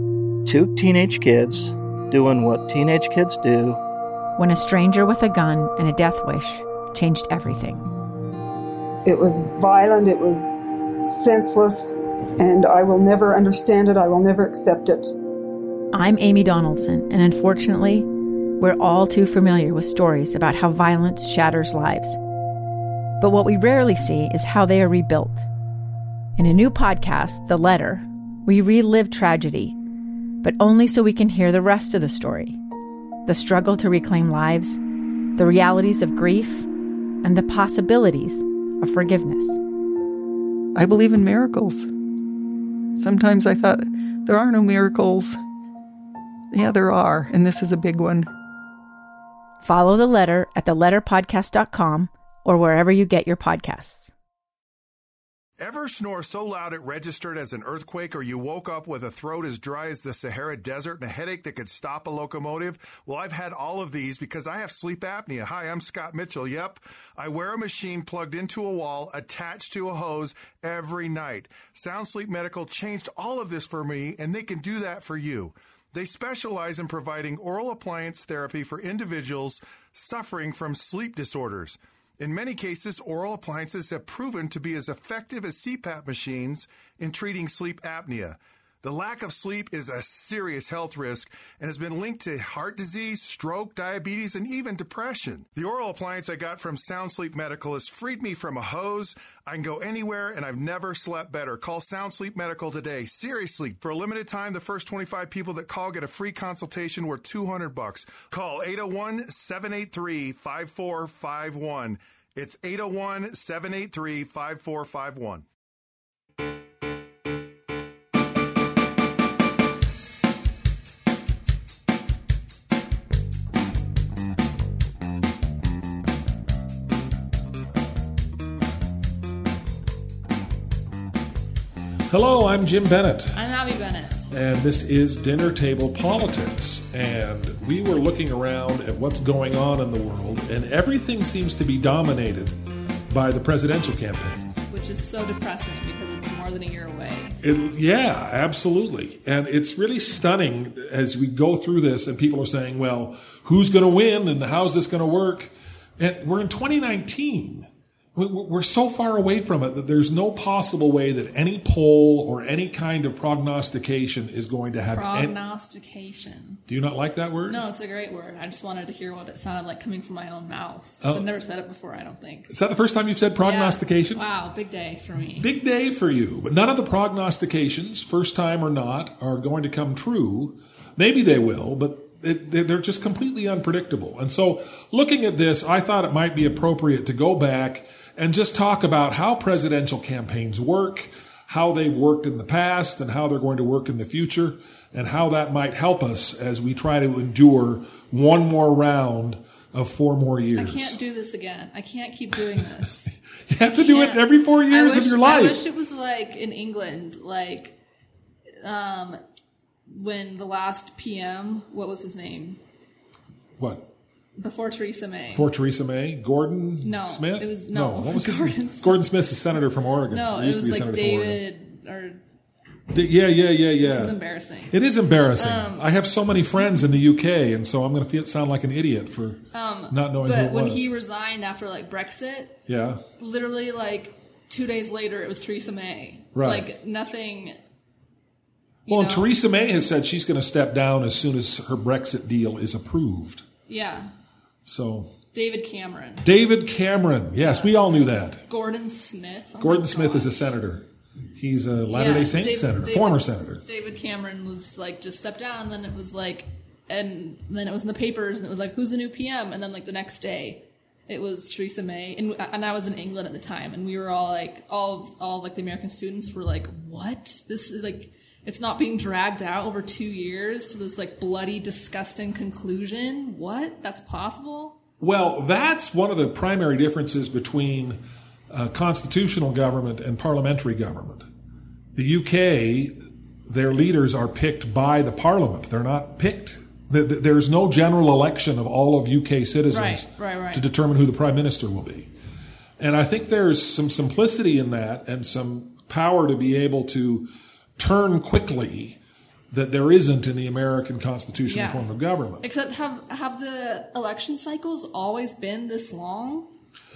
Two teenage kids doing what teenage kids do. When a stranger with a gun and a death wish changed everything. It was violent, it was senseless, and I will never understand it, I will never accept it. I'm Amy Donaldson, and unfortunately, we're all too familiar with stories about how violence shatters lives. But what we rarely see is how they are rebuilt. In a new podcast, The Letter, we relive tragedy, but only so we can hear the rest of the story the struggle to reclaim lives, the realities of grief, and the possibilities of forgiveness. I believe in miracles. Sometimes I thought there are no miracles. Yeah, there are, and this is a big one. Follow the letter at theletterpodcast.com or wherever you get your podcasts. Ever snore so loud it registered as an earthquake, or you woke up with a throat as dry as the Sahara Desert and a headache that could stop a locomotive? Well, I've had all of these because I have sleep apnea. Hi, I'm Scott Mitchell. Yep, I wear a machine plugged into a wall attached to a hose every night. Sound Sleep Medical changed all of this for me, and they can do that for you. They specialize in providing oral appliance therapy for individuals suffering from sleep disorders. In many cases, oral appliances have proven to be as effective as CPAP machines in treating sleep apnea. The lack of sleep is a serious health risk and has been linked to heart disease, stroke, diabetes, and even depression. The oral appliance I got from Sound Sleep Medical has freed me from a hose. I can go anywhere and I've never slept better. Call Sound Sleep Medical today. Seriously, for a limited time, the first 25 people that call get a free consultation worth 200 bucks. Call 801-783-5451. It's 801 783 5451. Hello, I'm Jim Bennett, I'm Abby Bennett. and this is Dinner Table Politics. And we were looking around at what's going on in the world, and everything seems to be dominated by the presidential campaign. Which is so depressing because it's more than a year away. It, yeah, absolutely. And it's really stunning as we go through this, and people are saying, well, who's going to win and how's this going to work? And we're in 2019. We- We're so far away from it that there's no possible way that any poll or any kind of prognostication is going to have any. Prognostication. Do you not like that word? No, it's a great word. I just wanted to hear what it sounded like coming from my own mouth. 'Cause Oh. I've never said it before, I don't think. Is that the first time you've said prognostication? Yeah. Wow, big day for me. Big day for you, but none of the prognostications, first time or not, are going to come true. Maybe they will, but it, they- they're just completely unpredictable. And so, looking at this, I thought it might be appropriate to go back and just talk about how presidential campaigns work, how they've worked in the past, and how they're going to work in the future, and how that might help us as we try to endure one more round of four more years. I can't do this again. I can't keep doing this. You have to do it can't. every four I years of wish- your I life. wish it was like in England, like um, when the last PM, what was his name? What? Before Theresa May. For Theresa May? Gordon No, Smith? it was- no, What was his Gordon name? Smith. Gordon Smith's a senator from Oregon. no, He it used to was be senator like from Oregon. David or D- yeah, yeah, yeah, yeah. This is Um, embarrassing. It is embarrassing. I have so many friends in the UK, and so I'm going to feel, sound like an idiot for not knowing who Um, But it when was. he resigned after like Brexit, yeah. literally like two days later, it was Theresa May. Right. Like nothing. you Well, and know? Theresa May has said she's going to step down as soon as her Brexit deal is approved. Yeah, So, David Cameron, David Cameron. Yes, we all knew that. Gordon Smith. Oh my Gordon Smith God. is a senator. He's a Yeah, Latter day Saint David- senator, David- former senator. David Cameron was like just stepped down, and then it was like, and then it was in the papers, and it was like, who's the new PM? And then like the next day. It was Theresa May, and and I was in England at the time, and we were all like, all all like the American students were like, "What? This is like, it's not being dragged out over two years to this like bloody, disgusting conclusion. What? That's possible? Well, that's one of the primary differences between uh, constitutional government and parliamentary government. The UK, their leaders are picked by the parliament. They're not picked. th- th- There's no general election of all of UK citizens Right, right, right. to determine who the prime minister will be. And I think there's some simplicity in that and some power to be able to turn quickly that there isn't in the American constitutional Yeah. form of government. Except have have the election cycles always been this long?